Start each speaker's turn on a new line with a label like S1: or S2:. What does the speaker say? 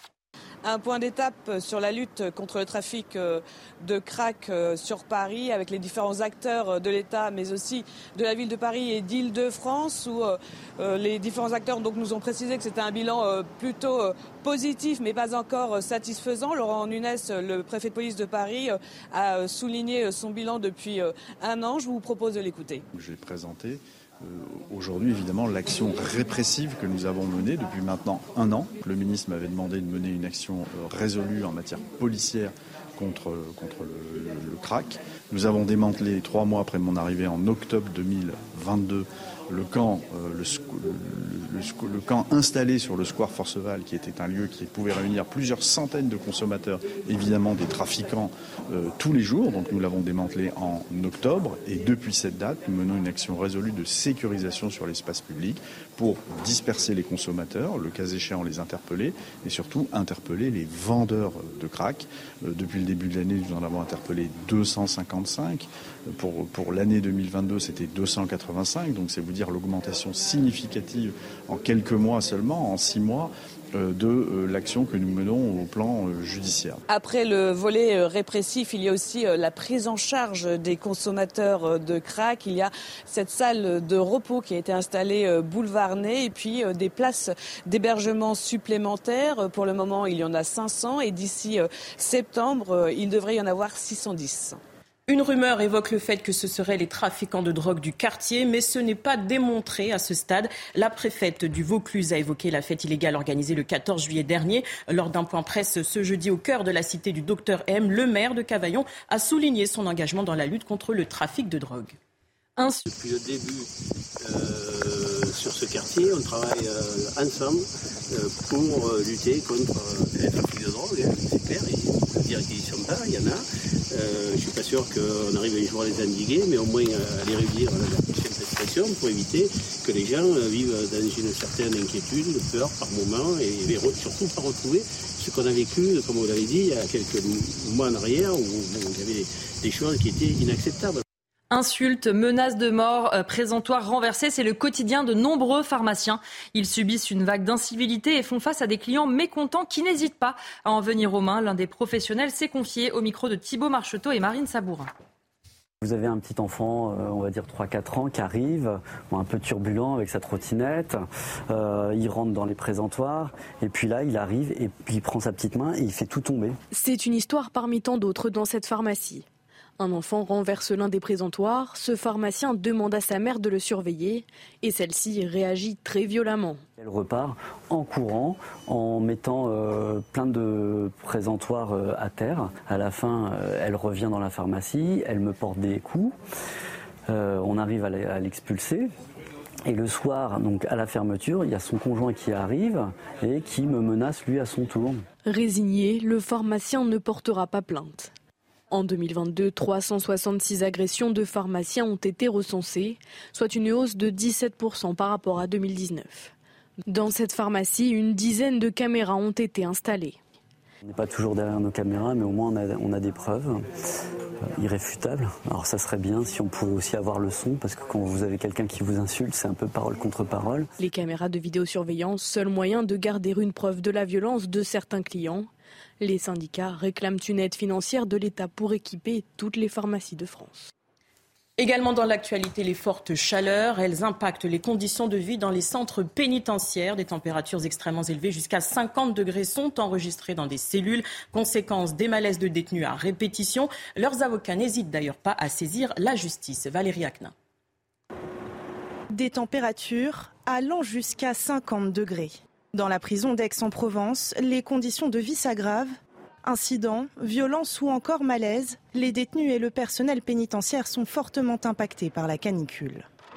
S1: Un point d'étape sur la lutte contre le trafic euh, de crack euh, sur Paris avec les différents acteurs de l'État mais aussi de la ville de Paris et d'Île-de-France où les différents acteurs nous ont précisé que c'était un bilan plutôt positif mais pas encore satisfaisant. Laurent Nunes, le préfet de police de Paris, a souligné son bilan depuis un an. Je vous propose de l'écouter.
S2: Présenté euh, aujourd'hui, évidemment, l'action répressive que nous avons menée depuis maintenant un an. Le ministre m'avait demandé de mener une action euh, résolue en matière policière contre, contre le, le, crack. Nous avons démantelé trois mois après mon arrivée en octobre 2022 le camp, euh, le, camp installé sur le square Forceval, qui était un lieu qui pouvait réunir plusieurs centaines de consommateurs, évidemment des trafiquants, euh, tous les jours. Donc nous l'avons démantelé en octobre. Et depuis cette date, nous menons une action résolue de sécurisation sur l'espace public pour disperser les consommateurs, le cas échéant les interpeller, et surtout interpeller les vendeurs de crack. Euh, depuis le début de l'année, nous en avons interpellé 255. Pour, pour l'année 2022, c'était 285. Donc c'est vous dire l'augmentation significative en quelques mois seulement, en six mois, euh, de euh, l'action que nous menons au plan euh, judiciaire.
S1: Après le volet répressif, il y a aussi la prise en charge des consommateurs de crack. Il y a cette salle de repos qui a été installée boulevard et puis des places d'hébergement supplémentaires. Pour le moment, il y en a 500 et d'ici septembre, il devrait y en avoir 610.
S3: Une rumeur évoque le fait que ce seraient les trafiquants de drogue du quartier, mais ce n'est pas démontré à ce stade. La préfète du Vaucluse a évoqué la fête illégale organisée le 14 juillet dernier. Lors d'un point presse ce jeudi au cœur de la cité du docteur M, le maire de Cavaillon a souligné son engagement dans la lutte contre le trafic de drogue.
S4: Depuis le début euh, sur ce quartier, on travaille euh, ensemble euh, pour lutter contre le trafic de drogue. Hein, c'est clair, faut dire qu'ils ne sont pas, il y en a. je ne suis pas sûr qu'on arrive un jour à les endiguer, mais au moins à les réduire à la prochaine situation pour éviter que les gens vivent dans une certaine inquiétude, peur par moment, et, surtout pas retrouver ce qu'on a vécu, comme vous l'avez dit, il y a quelques mois en arrière, où il y avait des choses qui étaient inacceptables.
S5: Insultes, menaces de mort, euh, présentoirs renversés, c'est le quotidien de nombreux pharmaciens. Ils subissent une vague d'incivilité et font face à des clients mécontents qui n'hésitent pas à en venir aux mains. L'un des professionnels s'est confié au micro de Thibault Marcheteau et Marine Sabourin.
S6: Vous avez un petit enfant, euh, on va dire 3-4 ans, qui arrive, un peu turbulent avec sa trottinette. Euh, il rentre dans les présentoirs et puis là, il arrive et puis il prend sa petite main et il fait tout tomber.
S7: C'est une histoire parmi tant d'autres dans cette pharmacie. Un enfant renverse l'un des présentoirs, ce pharmacien demande à sa mère de le surveiller et celle-ci réagit très violemment.
S6: Elle repart en courant, en mettant euh, plein de présentoirs euh, à terre. À la fin, euh, elle revient dans la pharmacie, elle me porte des coups. on arrive à l'expulser. Et le soir, donc à la fermeture, il y a son conjoint qui arrive et qui me menace lui à son tour.
S7: Résigné, le pharmacien ne portera pas plainte. En 2022, 366 agressions de pharmaciens ont été recensées, soit une hausse de 17% par rapport à 2019. Dans cette pharmacie, une dizaine de caméras ont été installées.
S6: On n'est pas toujours derrière nos caméras, mais au moins on a, des preuves euh, irréfutables. Alors ça serait bien si on pouvait aussi avoir le son, parce que quand vous avez quelqu'un qui vous insulte, c'est un peu parole contre parole.
S7: Les caméras de vidéosurveillance, seul moyen de garder une preuve de la violence de certains clients. Les syndicats réclament une aide financière de l'État pour équiper toutes les pharmacies de France.
S3: Également dans l'actualité, les fortes chaleurs, elles impactent les conditions de vie dans les centres pénitentiaires. Des températures extrêmement élevées, jusqu'à 50 degrés, sont enregistrées dans des cellules. Conséquence des malaises de détenus à répétition. Leurs avocats n'hésitent d'ailleurs pas à saisir la justice. Valérie Aknin.
S8: Des températures allant jusqu'à 50 degrés. Dans la prison d'Aix-en-Provence, les conditions de vie s'aggravent. Incidents, violences ou encore malaise, les détenus et le personnel pénitentiaire sont fortement impactés par la canicule.